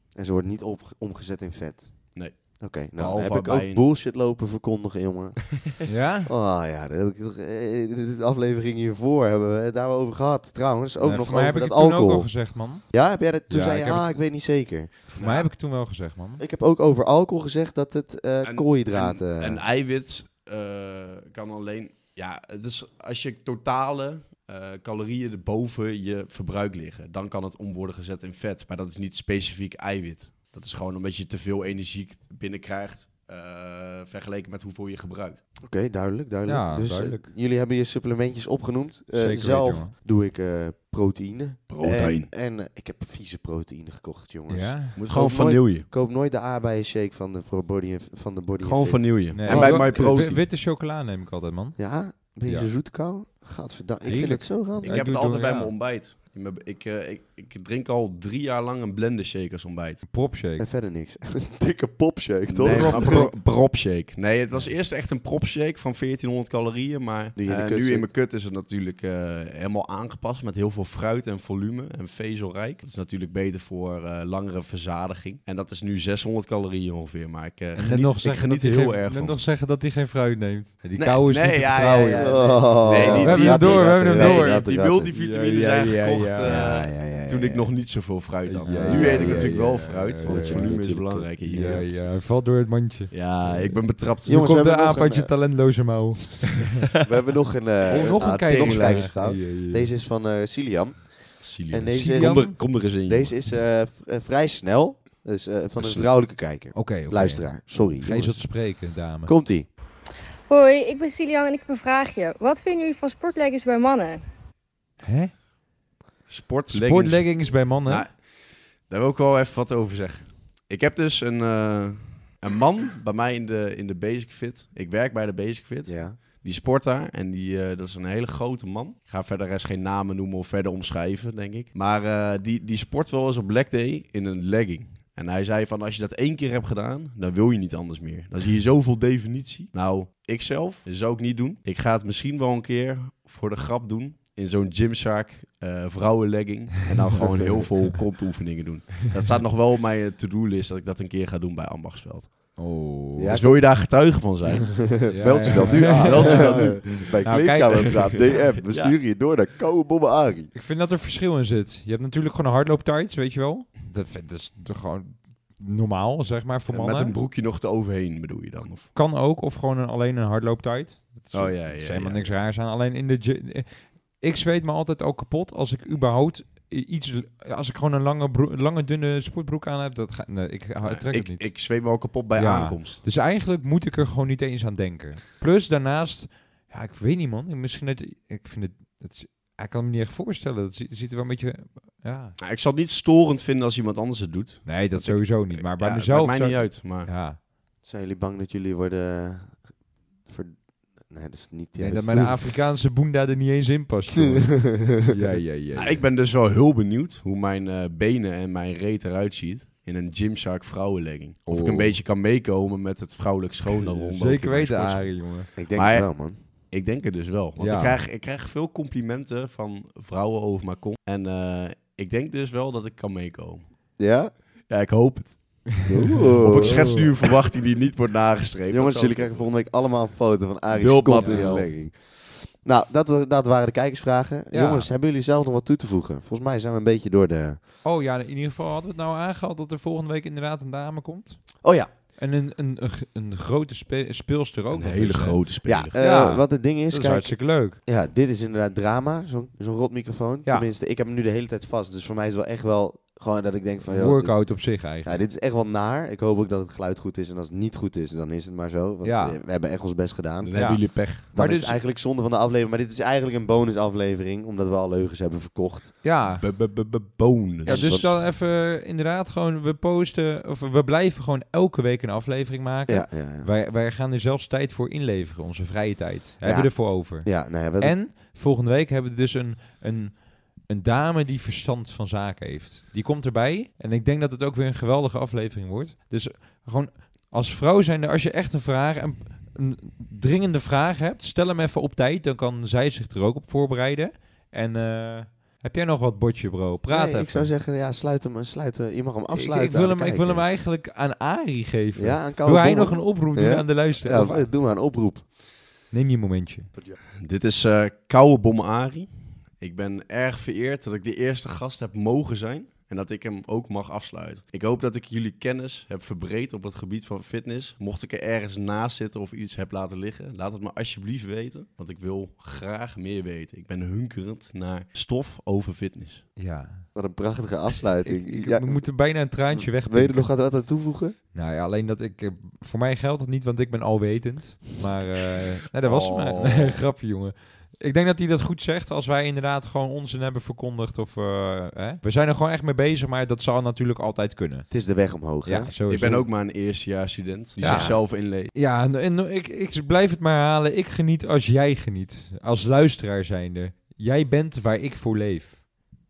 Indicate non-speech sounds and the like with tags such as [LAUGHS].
En ze wordt niet op, omgezet in vet. Nee. Oké, nou Behalve heb ik bij ook een- bullshit lopen verkondigen, jongen. [LAUGHS] Ja? Oh ja, daar heb ik toch... eh, de de aflevering hiervoor hebben we het daarover gehad. Trouwens, ook Nee, nog Eh, voor mij over heb ik dat het toen ook alcohol. al gezegd, man. ja, heb jij dat... Toen Ja, zei ik je, heb ah, het- ik weet niet zeker. Voor mij heb ik het toen wel gezegd, man. Eh, Ik heb ook over alcohol gezegd dat het eh, En- koolhydraten... En, en eiwit eh, kan alleen. Ja, dus als je totale eh, calorieën erboven je verbruik liggen, dan kan het om worden gezet in vet. Maar dat is niet specifiek eiwit. Dat is gewoon omdat je te veel energie binnenkrijgt. eh, vergeleken met hoeveel je gebruikt. Oké, duidelijk, duidelijk. Ja, dus eh, duidelijk. jullie hebben je supplementjes opgenoemd. Eh, Zeker weten, zelf jongen. doe ik eh, proteïne. Proteïne. En, en, eh, ik heb vieze proteïne gekocht, jongens. Ja? gewoon Moet gewoon vanille. Ik koop nooit de aardbeien shake van de pro- body, van de body Gewoon Fit. vanille. Nee, en want bij ook- mijn wi- Witte chocola neem ik altijd, man. Ja, ben je Ja. zo zoetkou? Gadverdamme, ik vind Heerlijk. het zo raar. Ik Ja, heb doe- het altijd doe- bij ja. mijn ontbijt. Ik, ben- ik, eh, ik, ik drink al drie jaar lang een blender shake als ontbijt. Propshake. En verder niks. Oh, [LAUGHS] Dikke popshake, toch? Nee, Rob? maar pro- propshake. Nee, het was eerst echt een propshake van 1400 calorieën. Maar Die in de eh, kut nu zit. in mijn kut is het natuurlijk eh, helemaal aangepast. Met heel veel fruit en volume en vezelrijk. Dat is natuurlijk beter voor eh, langere verzadiging. En dat is nu 600 calorieën ongeveer. Maar ik eh, En geniet, ik geniet er hij heel geen- erg net van. nog zeggen dat hij geen fruit neemt. Ja, Die Nee, kou is nee, niet te ja, vertrouwen. ja, ja. joh. Oh, Nee, die- We hebben hem ratten, door, we ratten, hebben hem ratten, door. ratten, die ratten. multivitamines Ja, zijn ja, ja, ja. gekocht eh, Ja, ja, ja, ja, toen ik ja. nog niet zoveel fruit had. Ja, nu ja, eet ik ja, natuurlijk ja, wel ja, fruit, ja, want het ja, volume is natuurlijk. belangrijk in je Ja, kut. ja, hij valt door het mandje. Ja, ik ben betrapt. Jongens, Jongens, komt we de hebben nog aap uit een, je talentloze mouw. We hebben nog een... eh, oh, nog ah, een kijker. Nog een Ja, kijkersvrouw. ja, ja. Deze is van eh Cilian. Silio. En deze, Cilian? Kom er, kom er eens in. deze is eh, v- eh, vrij snel. Dus eh, van een vrouwelijke kijker. Oh, Oké, oké. Luisteraar, sorry. Gij zult jongens. spreken, dame. Komt-ie. Hoi, ik ben Silian en ik heb een vraagje. Wat vinden jullie van sportleggings bij mannen? Hè? Sport, leggings, Sportleggings bij mannen. Nou, daar wil ik wel even wat over zeggen. Ik heb dus een, eh, een man bij mij in de, in de Basic Fit. Ik werk bij de Basic Fit. Ja. Die sport daar en die, eh, dat is een hele grote man. Ik ga verder eens geen namen noemen of verder omschrijven, denk ik. Maar eh, die, die sport wel eens op leg day in een legging. En hij zei van, als je dat één keer hebt gedaan, dan wil je niet anders meer. Dan zie je zoveel definitie. Nou, ik zelf zou ik niet doen. Ik ga het misschien wel een keer voor de grap doen. In zo'n Gymshark eh vrouwenlegging. En dan gewoon [LAUGHS] heel veel kontoefeningen doen. Dat staat nog wel op mijn eh, to-do-list dat ik dat een keer ga doen bij Ambachtsveld. Oh. Ja, dus wil je daar getuige van zijn? Ja, Meld je ja, dan ja. nu aan. Meld je dan Bij Nou, kleedkamerpraat, DM. We Ja. sturen je door naar Koude Bobbe Ari. Ik vind dat er verschil in zit. Je hebt natuurlijk gewoon een hardlooptights, weet je wel. Dat, vind, dat is toch gewoon normaal, zeg maar, [LAUGHS] voor mannen. Met een broekje nog eroverheen bedoel je dan? Of? Kan ook, of gewoon een, alleen een hardlooptight. Dat is, Oh, ja, dat is ja, helemaal ja. niks raars aan. Alleen in de... gy- Ik zweet me altijd al kapot als ik überhaupt i- iets... Als ik gewoon een lange, broe- lange dunne sportbroek aan heb, dat ga, nee, Ah, ik hou- Nou, trek ik, het niet. Ik zweet me al kapot bij Ja. aankomst. Dus eigenlijk moet ik er gewoon niet eens aan denken. Plus daarnaast, ja, ik weet niet man. Misschien dat ik vind het, het is- ik kan me niet echt voorstellen. Dat zie- ziet er wel een beetje, ja. Nou, ik zal het niet storend vinden als iemand anders het doet. Nee, dat sowieso niet. Maar bij Ja, mezelf, Maakt zou- mij niet uit, maar... ja, Zijn jullie bang dat jullie worden... eh, ver- Nee, dat is niet... ja, Nee, dat dat is mijn niet- [LAUGHS] Afrikaanse boenda er niet eens in past. jongen. ja, ja, ja. Nou, ik ben dus wel heel benieuwd hoe mijn eh, benen en mijn reet eruit ziet in een Gymshark vrouwenlegging. Of ik Oh. een beetje kan meekomen met het vrouwelijk [LAUGHS] schoon dat rondloopt in Zeker mijn weten, sports- Arie, jongen. Ik denk Maar- het wel, man. Ik denk het dus wel. Want Ja. ik, krijg, ik krijg veel complimenten van vrouwen over mijn kont. En eh, ik denk dus wel dat ik kan meekomen. Ja? Ja, ik hoop het. Of ik Oh. schets nu een verwachting die niet wordt nagestreefd. [LAUGHS] Jongens, Dat zou- jullie krijgen volgende week allemaal een foto van Arie Beeldmateriaal. Scott in de legging. Nou, dat, wa- dat waren de kijkersvragen. Ja. Jongens, hebben jullie zelf nog wat toe te voegen? Volgens mij zijn we een beetje door de... Oh ja, in ieder geval hadden we het nou aangehaald dat er volgende week inderdaad een dame komt. Oh ja, En een, een, een, g- een grote spe- speelster ook. Een nog hele eens, hè. grote speler. ja, eh, Ja. wat het ding is, Dat is kijk, hartstikke leuk. ja, dit is inderdaad drama, zo'n zo'n rotmicrofoon. Ja. Tenminste, ik heb hem nu de hele tijd vast, dus voor mij is het wel echt wel gewoon dat ik denk van... joh, Workout op zich eigenlijk. Ja, dit is echt wel naar. Ik hoop ook dat het geluid goed is. En als het niet goed is, dan is het maar zo. Want Ja. eh, we hebben echt ons best gedaan. Dan Dan Ja. hebben jullie pech. maar is dus- het eigenlijk zonde van de aflevering. Maar dit is eigenlijk een bonusaflevering. Omdat we al leugens hebben verkocht. Ja. Bonus. Ja, dus dat- dan even inderdaad gewoon, we posten, of we blijven gewoon elke week een aflevering maken. Ja, ja, ja. Wij, wij gaan er zelfs tijd voor inleveren, onze vrije tijd. Daar Hebben Ja. we ervoor over. ja nou ja, we- En volgende week hebben we dus een, een, een dame die verstand van zaken heeft. Die komt erbij en ik denk dat het ook weer een geweldige aflevering wordt. Dus gewoon als vrouw zijnde, als je echt een vraag, een, een dringende vraag hebt, stel hem even op tijd. Dan kan zij zich er ook op voorbereiden. En eh, heb jij nog wat botje, bro? Praat Nee, even. ik zou zeggen, ja, sluit hem, sluit, hem- je mag hem afsluiten. Ik, ik, wil, aan de hem, ik wil hem kijker. eigenlijk aan Ari geven. Ja, aan Koude Doe hij Bommel. nog een oproep doen Ja? aan de luisteraar? Ja, Of- eh, doe maar een oproep. neem je een momentje. Dit is eh Koude Bom Ari. Ik ben erg vereerd dat ik de eerste gast heb mogen zijn en dat ik hem ook mag afsluiten. Ik hoop dat ik jullie kennis heb verbreed op het gebied van fitness. Mocht ik er ergens naast zitten of iets heb laten liggen, laat het me alsjeblieft weten, want ik wil graag meer weten. Ik ben hunkerend naar stof over fitness. Ja. Wat een prachtige afsluiting. [LAUGHS] Ik, ik, Ja, We moeten bijna een traantje weg. Wil je er nog wat wat aan toevoegen? Nou ja, alleen dat ik... eh, Voor mij geldt het niet, want ik ben alwetend. Maar eh [LAUGHS] nee, dat was Oh. hem. Grapje, jongen. Ik denk dat hij dat goed zegt als wij inderdaad gewoon onzin hebben verkondigd. Of, eh, hè? We zijn er gewoon echt mee bezig, maar dat zal natuurlijk altijd kunnen. Het is de weg omhoog. hè? Ja, zo is Ik ben het. ook maar een eerstejaarsstudent die Ja. zichzelf inleest. Ja, en, en ik, ik blijf het maar herhalen. Ik geniet als jij geniet. Als luisteraar zijnde. Jij bent waar ik voor leef.